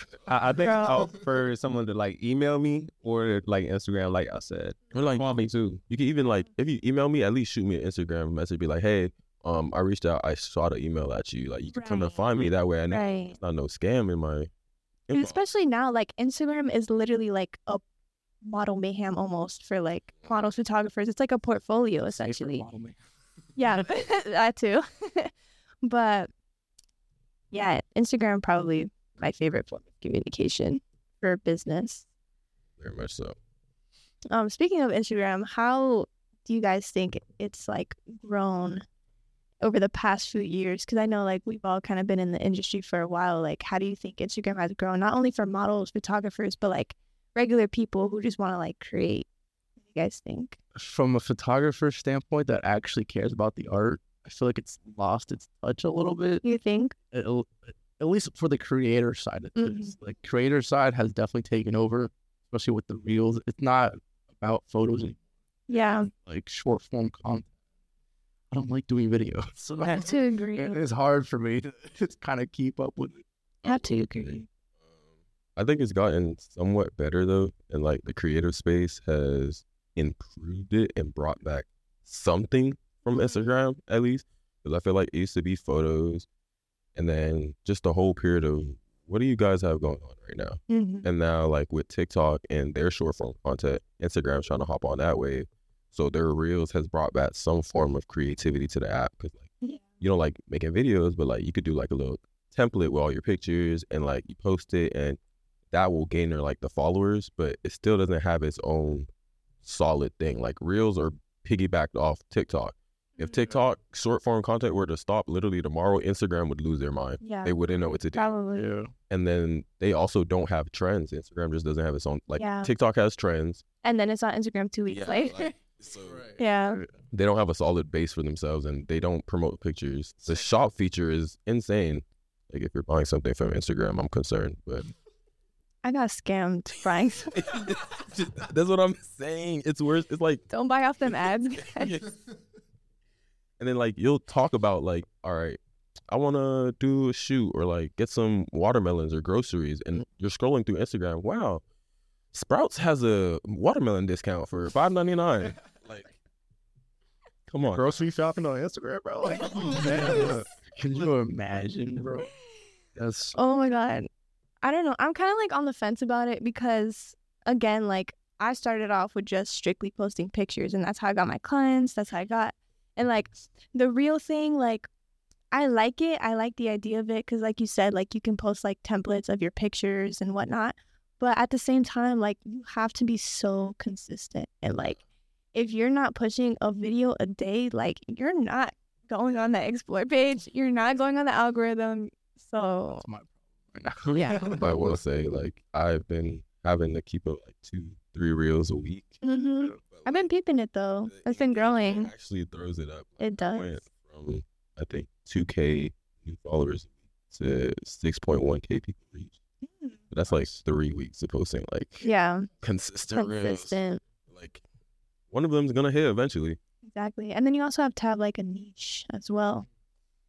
I, I think I'll prefer someone to like email me or like Instagram, like I said. We're like, Call me too. You can even like if you email me, at least shoot me an Instagram message. Be like, hey, um, I reached out. I shot an email at you. Like you can come and Right. find me that way. I know Right. it's not no scam in my. And inbox. especially now, like Instagram is literally like a model mayhem almost for like model photographers. It's like a portfolio essentially. Yeah, that too. but yeah, Instagram probably my favorite form of communication for business. very much so. Um, speaking of Instagram, how do you guys think it's like grown over the past few years? Because I know like we've all kind of been in the industry for a while. Like, how do you think Instagram has grown, not only for models, photographers, but like regular people who just want to like create? What do you guys think? From a photographer standpoint that actually cares about the art, I feel like it's lost its touch a little bit. You think? At, at least for the creator side of things. Like creator side has definitely taken over, especially with the reels. It's not about photos and Yeah, like short form content. I don't like doing videos. So have to agree. it's hard for me to just kind of keep up with it. Have to agree. I think it's gotten somewhat better though, and like the creative space has improved it and brought back something from Mhm. Instagram at least. Because I feel like it used to be photos, and then just the whole period of what do you guys have going on right now? Mhm. And now, like with TikTok and their short form content, Instagram's trying to hop on that wave. So their reels has brought back some form of creativity to the app because like Yeah. you don't like making videos, but like you could do like a little template with all your pictures and like you post it, and that will gain her like the followers, but it still doesn't have its own solid thing. Like reels are piggybacked off TikTok. If TikTok short form content were to stop literally tomorrow, Instagram would lose their mind. Yeah, They wouldn't know what to do probably. Yeah. and then they also don't have trends. Instagram just doesn't have its own like Yeah. TikTok has trends. And then it's on Instagram two weeks Yeah, later. like- So yeah. they don't have a solid base for themselves and they don't promote pictures. The shop feature is insane. Like if you're buying something from Instagram, I'm concerned, but I got scammed, Frank. that's what I'm saying. It's worse. It's like Don't buy off them ads. guys. and then like you'll talk about like, all right, I want to do a shoot or like get some watermelons or groceries, and you're scrolling through Instagram. Wow, Sprouts has a watermelon discount for five ninety nine. like, come on, Grocery shopping on Instagram, bro. Like, can you imagine, bro? That's Oh my god. I don't know. I'm kind of like on the fence about it because again, like I started off with just strictly posting pictures and that's how I got my clients, that's how I got. And like the real thing like I like it. I like the idea of it cuz like you said like you can post like templates of your pictures and whatnot. But at the same time, like you have to be so consistent. And like if you're not pushing a video a day, like you're not going on the explore page. You're not going on the algorithm. So That's my Yeah. But I will say, like, I've been having to keep up like two, three reels a week. Mm-hmm. hmm I've been peeping it though. It's been growing. Actually, throws it up. It does. Went from I think 2k new followers to 6.1k people reach. Mm. But that's like three weeks of posting like Yeah, consistent, reels. consistent. Like one of them's gonna hit eventually. Exactly. And then you also have to have like a niche as well.